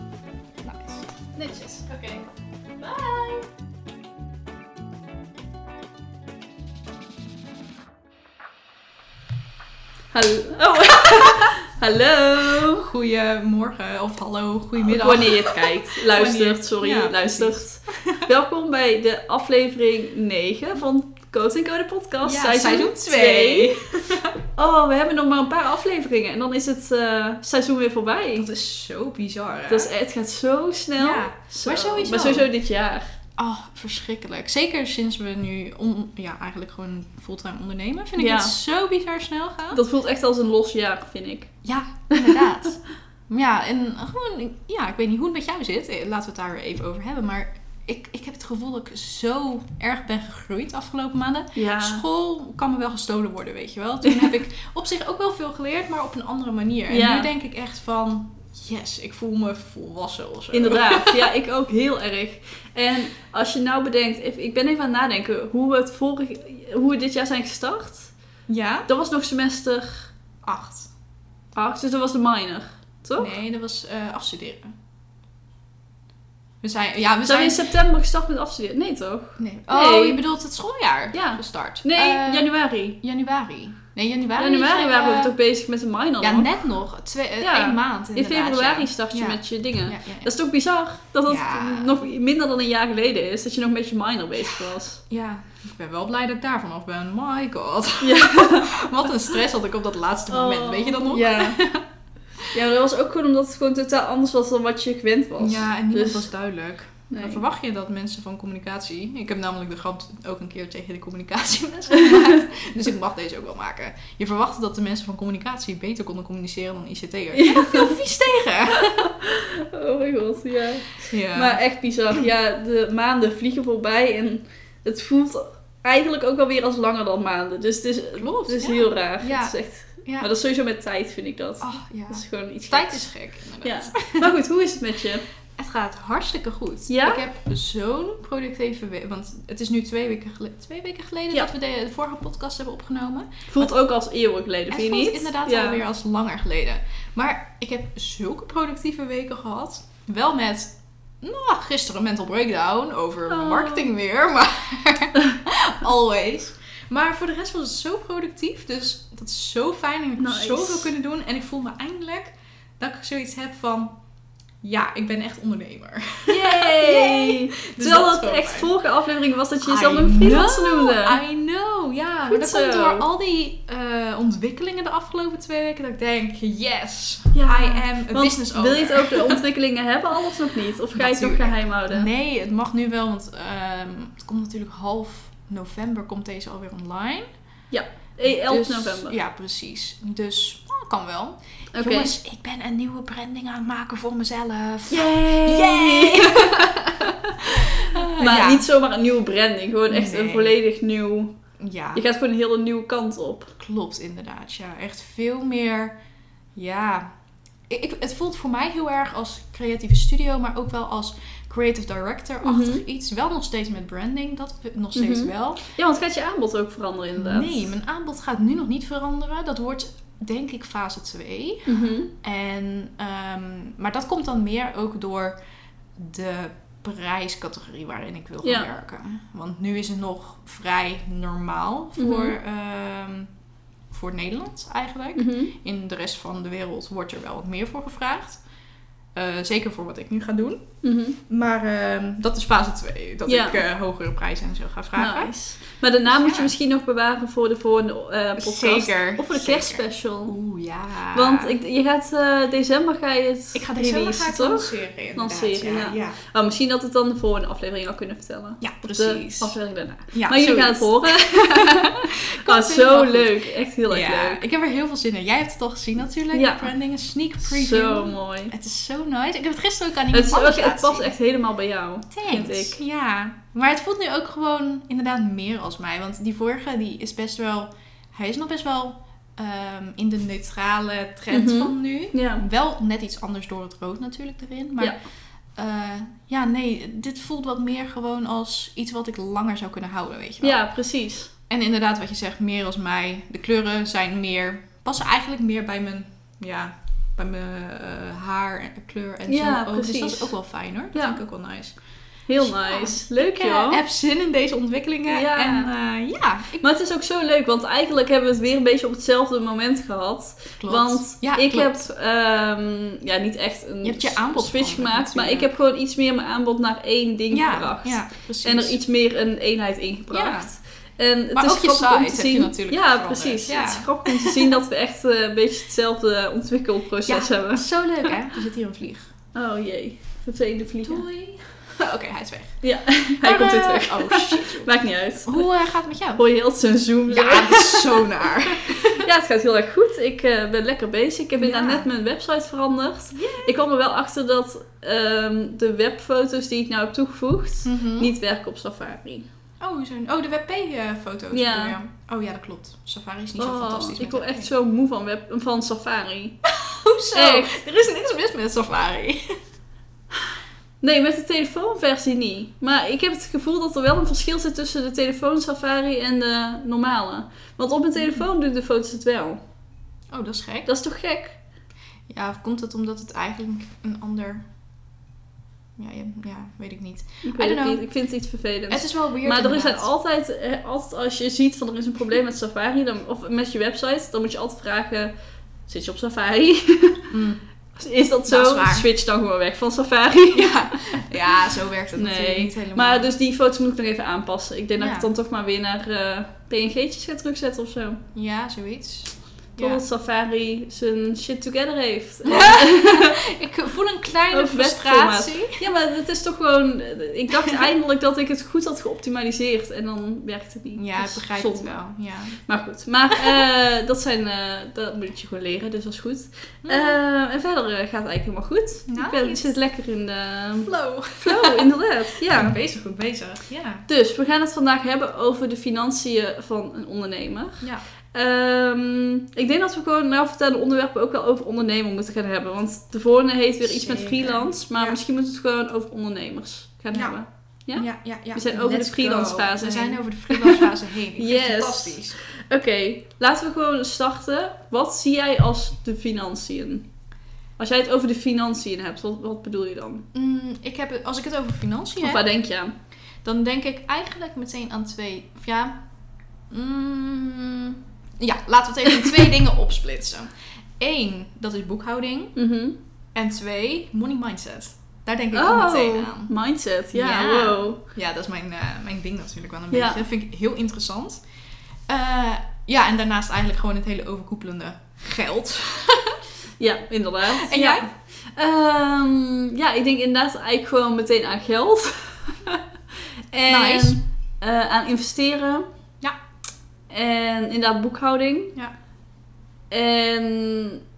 Nice. Netjes. Oké. Bye. Hallo. Oh. Hallo. Goedemorgen of hallo, goedemiddag. Wanneer je het kijkt. Luistert, Wanneer- sorry, ja, luistert. Welkom bij de aflevering 9 van Code Code Podcast. Ja, seizoen twee. Oh, we hebben nog maar een paar afleveringen en dan is het eh, seizoen weer voorbij. Dat is zo bizar. Hè? Dat is, het gaat zo snel. Ja, Zo. maar sowieso. Maar sowieso dit jaar. Oh, verschrikkelijk. Zeker sinds we nu on- ja, eigenlijk gewoon fulltime ondernemen, vind ik Ja. het zo bizar snel gaan. Dat voelt echt als een los jaar, vind ik. Ja, inderdaad. ja, en gewoon, ja, ik weet niet hoe het met jou zit. Eh, Laten we het daar weer even over hebben. Maar ik, ik heb het gevoel dat ik zo erg ben gegroeid de afgelopen maanden. Ja. School kan me wel gestolen worden, weet je wel. Toen heb ik op zich ook wel veel geleerd, maar op een andere manier. En Ja. nu denk ik echt van, yes, ik voel me volwassen of zo. Inderdaad, ja, ik ook heel erg. En als je nou bedenkt, if- ik ben even aan het nadenken hoe we, het vorig, hoe we dit jaar zijn gestart. Ja? Dat was nog semester Acht. 8, dus dat was de minor, toch? Nee, dat was eh, afstuderen. We zijn, ja, we zijn we zijn... in september gestart met afstuderen? Nee, toch? Nee. Oh, Nee. je bedoelt het schooljaar Ja. gestart. Nee, Eh, januari. Januari. Nee, januari. Januari zijn waren we we- toch bezig met de minor? Ja, nog? net nog. Twee, eh, Ja. één maand in inderdaad, februari ja. start je Ja. met eh, je dingen. Ja, ja, ja. Dat is toch bizar dat dat Ja. nog minder dan een jaar geleden is, dat je nog met je minor bezig was. Ja. ik ben wel blij dat ik daarvan af ben. My god. Ja. Oh, Wat een stress had ik op dat laatste moment. Weet je dat nog? Ja. ja, maar dat was ook gewoon omdat het gewoon totaal anders was dan wat je gewend was. Ja, en niemand Dus- was duidelijk. Nee. Dan verwacht je dat mensen van communicatie... Ik heb namelijk de grap ook een keer tegen de communicatiemensen gemaakt. dus ik mag deze ook wel maken. Je verwachtte dat de mensen van communicatie beter konden communiceren dan ICT'ers. Ja. Veel vies tegen. Oh mijn god, ja. Ja. Maar echt bizar. Ja, de maanden vliegen voorbij en het voelt eigenlijk ook alweer als langer dan maanden. Dus het is, Klopt, het is ja. heel raar. Ja. Het is echt... ja. Maar dat is sowieso met tijd, vind ik dat. Oh, ja. Dat is gewoon iets Tijd geks. is gek, inderdaad. Ja. Maar goed, hoe is het met je? Het gaat hartstikke goed. Ja? Ik heb zo'n productieve week. Want het is nu twee weken, gele- twee weken geleden Ja. dat we de, de vorige podcast hebben opgenomen. Voelt ook als eeuwen geleden, Het vind je voelt niet? inderdaad ja. alweer als langer geleden. Maar ik heb zulke productieve weken gehad. Wel met, nou, gisteren een mental breakdown over mijn Oh. marketing weer. Maar always. Maar voor de rest was het zo productief. Dus dat is zo fijn. En ik heb Nice. zoveel kunnen doen. En ik voel me eindelijk dat ik zoiets heb van... Ja, ik ben echt ondernemer. Yay! Terwijl Dus dat is dat wel echt fijn. vorige aflevering was dat je jezelf I een freelancer know, noemde. I know, ja. Goed dat zo. komt door al die eh, ontwikkelingen de afgelopen twee weken. Dat ik denk, yes, Ja. I am a Want business owner. Wil je het over de ontwikkelingen hebben, al of nog niet? Of ga je het nog Natuurlijk. geheim houden? Nee, het mag nu wel, want ehm, het komt natuurlijk half november komt deze alweer online. Eh, 11 Dus- november. Ja, precies. Dus, nou, kan wel. Oké. Jongens, ik ben een nieuwe branding aan het maken voor mezelf. Yay! Yay! Eh, Maar ja. niet zomaar een nieuwe branding, gewoon echt een Nee. volledig nieuw. Ja. Je gaat gewoon een hele nieuwe kant op. Klopt, inderdaad. Ja, echt veel meer. Ja. Ik, ik- het voelt voor mij heel erg als creatieve studio, maar ook wel als creative director-achtig Mhm. iets. Wel nog steeds met branding, dat nog steeds Mhm. wel. Ja, want gaat je aanbod ook veranderen inderdaad? Nee, mijn aanbod gaat nu nog niet veranderen. Dat wordt denk ik fase 2. Mhm. En, ehm, maar dat komt dan meer ook door de prijscategorie waarin ik wil gaan Ja. werken. Want nu is het nog vrij normaal voor, ehm, voor Nederland eigenlijk. Mhm. In de rest van de wereld wordt er wel wat meer voor gevraagd. Eh, zeker voor wat ik nu ga doen. Mhm. Maar ehm, dat is fase 2. Dat Ja. ik eh, hogere prijzen en zo ga vragen. Nice. Maar de naam moet Dus Ja. je misschien nog bewaren voor de volgende eh, podcast. Zeker, Of voor de zeker. kerstspecial. Oeh ja. Want ik, je gaat, eh, december ga je het ik ga december releasen, ga ik lanceren. inderdaad. Lanceren, ja. ja. Ja. Oh, misschien dat het dan de volgende aflevering al kunnen vertellen. Ja, Of precies. De aflevering daarna. Ja, maar jullie zoiets. gaan het horen. Komt Ah, helemaal zo goed. leuk. Echt heel erg Ja, leuk. ik heb er heel veel zin in. Jij hebt het al gezien natuurlijk. Ja. De branding, een sneak preview. Zo mooi. Het is zo nice. Ik heb het gisteren ook aan Het, iemand is anders ook- het laten past zien. echt helemaal bij jou. Vind Thanks. ik. Ja, maar het voelt nu ook gewoon inderdaad meer als mij. Want die vorige, die is best wel... Hij is nog best wel eh, ehm, in de neutrale trend Mhm. van nu. Ja. Wel net iets anders door het rood natuurlijk erin. Maar Ja. ja. ja, nee, dit voelt wat meer gewoon als iets wat ik langer zou kunnen houden, weet je wel. ja, precies. En inderdaad, wat je zegt, meer als mij. De kleuren zijn meer, passen eigenlijk meer bij mijn, ja, bij mijn eh, haar en kleur en Ja, zo ook. Dus dat precies. is ook wel fijn hoor. Dat Ja. vind ik ook wel nice. Heel Ja. nice. Leuk Ik eh, joh. heb zin in deze ontwikkelingen. Ja. En eh, ja, ik Maar het is ook zo leuk, want eigenlijk hebben we het weer een beetje op hetzelfde moment gehad. klopt. Want ja, ik klopt. heb ehm, ja, niet echt een Je hebt je aanbod switch veranderd gemaakt, maar ik natuurlijk. heb gewoon iets meer mijn aanbod naar één ding ja, gebracht. Ja, precies. en er iets meer een eenheid in gebracht. En het Maar is ook je grappig om site te heb je zien. natuurlijk ja, veranderd. precies. Ja. Het is grappig om te zien dat we echt eh, een beetje hetzelfde ontwikkelproces Ja. hebben. Zo leuk hè? Er zit hier een vlieg. Oh jee, vervelende vliegen. Doei. Oké, hij is weg. Hij Maar, komt weer eh, terug. Oh shit. Maakt niet uit. Hoe eh, gaat het met jou? Hoor je heel zijn zoom zo? Ja, dat is zo naar. Ja, het gaat heel erg goed. Ik eh, ben lekker bezig. Ik heb Ja. inderdaad net mijn website veranderd. Ik kwam er wel achter dat ehm, de webfoto's die ik nou heb toegevoegd niet werken op Safari. Mhm. Oh, zo'n, oh de WP-foto's. Ja. Oh ja, dat klopt. Safari is niet zo Oh, fantastisch. met ik word WP. echt zo moe van, web, van Safari. Hoezo? Echt. Er is niks mis met Safari. Nee, met de telefoonversie niet. Maar ik heb het gevoel dat er wel een verschil zit tussen de telefoon Safari en de normale. Want op mijn telefoon doen de foto's het wel. Oh, dat is gek. Dat is toch gek? Ja, of komt het omdat het eigenlijk een ander... Ja, je- ja weet ik niet. Ik, weet don't het know. niet. ik vind het iets vervelend. Het is wel weird Maar er is inderdaad. dan altijd, eh, altijd, als je ziet van er is een probleem met Safari dan, of met je website, dan moet je altijd vragen: zit je op Safari? Mm. Is dat zo? Dat is waar. Switch dan gewoon weg van Safari. Ja. ja, zo werkt het Nee, natuurlijk niet helemaal. Maar dus die foto's moet ik nog even aanpassen. Ik denk dat Ja. ik het dan toch maar weer naar eh, PNG'tjes ga terugzetten of zo. Ja, zoiets. Ja. Totdat Safari zijn shit together heeft. Ik voel een kleine Over frustratie. ja, maar het is toch gewoon... Ik dacht eindelijk dat ik het goed had geoptimaliseerd. En dan werkt het niet. Ja, Dat ik is begrijp zonde. het wel. Ja. Maar goed, maar eh, dat, zijn, eh, dat moet je gewoon leren, dus dat is goed. Eh, en verder eh, gaat het eigenlijk helemaal goed. Ik, ben, ik Nice. zit lekker in de Mm. Flow. flow, inderdaad. Ja, Ja. bezig, goed bezig. Ja. Dus we gaan het vandaag hebben over de financiën van een ondernemer. Ja. Ehm, ik denk dat we gewoon nou vertellen onderwerpen ook wel over ondernemer moeten gaan hebben. Want de volgende heet weer iets met Zeker. freelance, maar Ja. misschien misschien moeten we het gewoon over ondernemers gaan Ja. hebben. hebben. Ja? Ja, ja, ja. We zijn over de Let's freelance go. fase We heen. zijn over de freelance fase heen. Ik vind Yes. het fantastisch. Oké, laten we gewoon starten. Wat zie jij als de financiën? Als jij het over de financiën hebt, wat, wat bedoel je dan? Mm, ik heb, het- als ik het over financiën Of heb, waar denk je aan? dan denk ik eigenlijk meteen aan twee. Of ja. mm, ja, laten we het even in twee dingen opsplitsen. Eén, dat is boekhouding. Mhm. En twee, money mindset. Daar denk ik ook meteen Oh, aan. mindset. Ja, Ja. wow. Ja, dat is mijn, eh, mijn ding natuurlijk wel een Ja. beetje. Dat vind ik heel interessant. Eh, ja, en daarnaast eigenlijk gewoon het hele overkoepelende geld. Ja, inderdaad. En ja. jij? Ehm, ja, ik denk inderdaad eigenlijk gewoon meteen aan geld. en Nice. eh, aan investeren. Ja. En inderdaad boekhouding. Ja. En